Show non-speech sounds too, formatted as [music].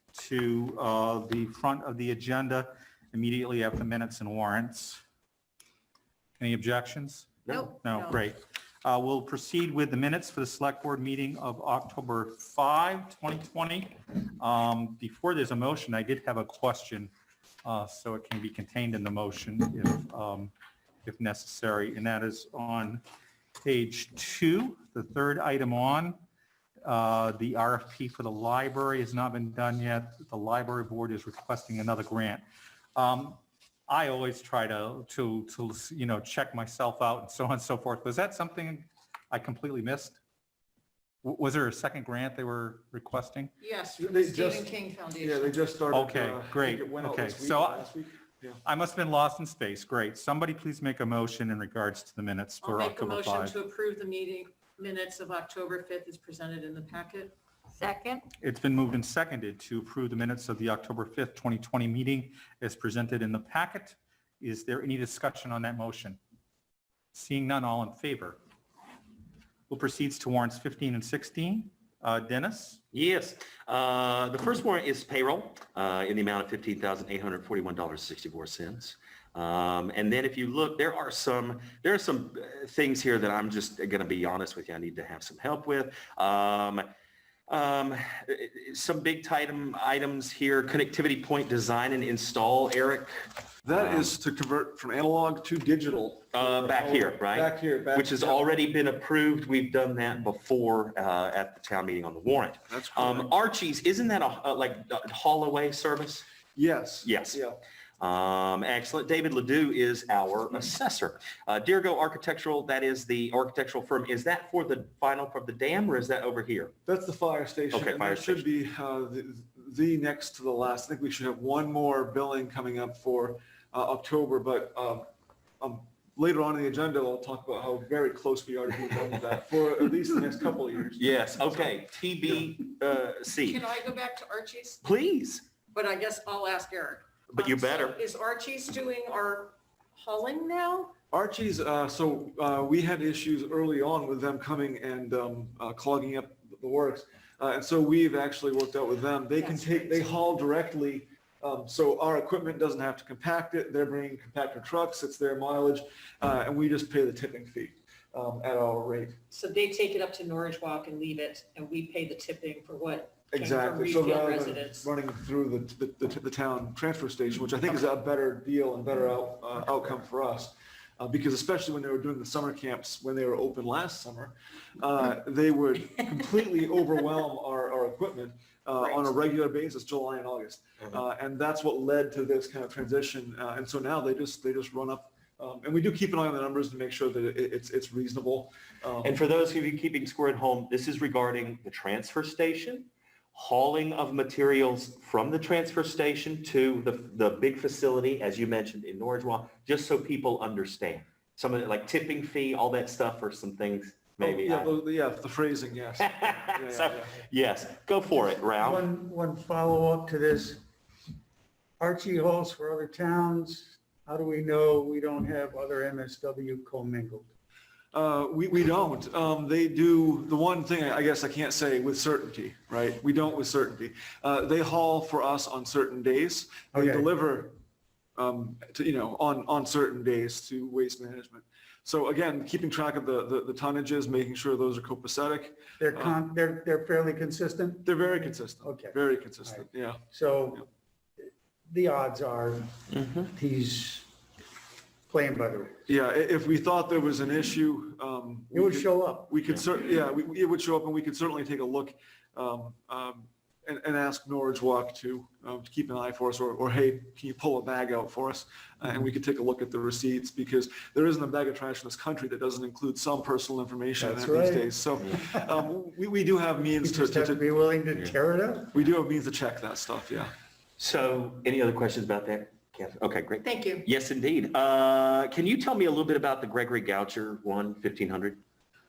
to uh, the front of the agenda immediately after minutes and warrants. Any objections? Nope. No, great. Uh, We'll proceed with the minutes for the Select Board meeting of October 5, 2020. Um, Before there's a motion, I did have a question, uh, so it can be contained in the motion if, um, if necessary, and that is on page two, the third item on. uh, The RFP for the library has not been done yet. The library board is requesting another grant. Um, I always try to, to, to, you know, check myself out and so on and so forth. Was that something I completely missed? W- Was there a second grant they were requesting? Yes, from They the Stephen just- King Yeah, they Foundation. just started. Okay, uh, I think great, it went out okay, this week, so I- last week. I must have been lost in space. Great. Somebody please make a motion in regards to the minutes I'll for make a October motion 5. to approve the meeting minutes of October 5th as presented in the packet. Second, It's been moved and seconded to approve the minutes of the October 5th, 2020 meeting as presented in the packet. Is there any discussion on that motion? Seeing none, all in favor? We'll proceed to warrants 15 and 16. Uh, Dennis? Yes, uh, the first warrant is payroll uh, in the amount of fifteen thousand eight hundred forty-one dollars sixty-four cents. Um, and then if you look, there are some there are some uh, things here that I'm just going to be honest with you. I need to have some help with. Um, um, some big item items here: connectivity point design and install. Eric, Um, That is to convert from analog to digital. Uh, back here, right? Back here, back. which has yeah, already been approved. We've done that before uh, at the town meeting on the warrant. That's Um, correct. Archie's, isn't that a, a like a haul-away service? Yes. Yes. Yeah. Um, excellent. David Ledoux is Mm-hmm. our assessor. Uh, Deergo Architectural, that is the architectural firm. Is that for the final for the dam or is that over here? That's the fire station. Okay, and fire that Should be uh, the the next to the last. I think we should have one more billing coming up for uh, October, but um, um, later on in the agenda, I'll talk about how very close we are to being done with that for at least the next couple of years. Yes. Okay. TBC. Can I go back to Archie's? Please. But I guess I'll ask Eric. But you Um, so better. Is Archie's doing our hauling now? Archie's, uh, so, uh, we had issues early on with them coming and, um, uh, clogging up the works. Uh, and so we've actually worked out with them. They can That's take, great. they haul directly. Um, so our equipment doesn't have to compact it. They're bringing compactor trucks. It's their mileage. Uh, and we just pay the tipping fee, um, at our rate. So they take it up to Norwich Walk and leave it, and we pay the tipping for what? came from Exactly. So Reedfield rather than residents. running through the, the, the, the town transfer station, which I think is a better deal and better out, uh, outcome for us. Uh, because especially when they were doing the summer camps, when they were open last summer, uh, Mm-hmm. they would completely overwhelm our, our equipment, uh, on a regular basis, July and August. Mm-hmm. Uh, and that's what led to this kind of transition. Uh, and so now they just, they just run up. Um, and we do keep an eye on the numbers to make sure that it, it's, it's reasonable. Um, And for those of you keeping score at home, this is regarding the transfer station, hauling of materials from the transfer station to the, the big facility, as you mentioned in Norridgewell, just so people understand. Some of it, like tipping fee, all that stuff are some things maybe. Oh, Yeah, I- the- yeah, the phrasing, [laughs] yes. yeah, So, yeah. yes, go for it, Ralph. One, one follow-up to this. Archie hauls for other towns. How do we know we don't have other MSW commingled? Uh, we, we don't. Um, they do, the one thing I I guess I can't say with certainty, right? We don't with certainty. Uh, they haul for us on certain days. They Okay. deliver, um, to, you know, on, on certain days to waste management. So again, keeping track of the, the, the tonnages, making sure those are copacetic. They're con, they're, they're fairly consistent, They're very consistent. Okay. Very consistent, yeah. so the odds are he's playing by the rules. Yeah, i- if we thought there was an issue, um. It we would could- show up. We could cer, yeah, we, we- it would show up and we could certainly take a look, um, um, and, and ask Norwich Walk to, um, to keep an eye for us or, or hey, can you pull a bag out for us? Uh, And Mm-hmm. we could take a look at the receipts because there isn't a bag of trash in this country that doesn't include some personal information in That's it these right. days. [laughs] So, um, we, we do have means You to, just have to to, be willing to tear it up. we do have means to check that stuff, yeah. So any other questions about that? Catherine? Okay, great. Thank you. Yes, indeed. Uh, Can you tell me a little bit about the Gregory Goucher one, 1500?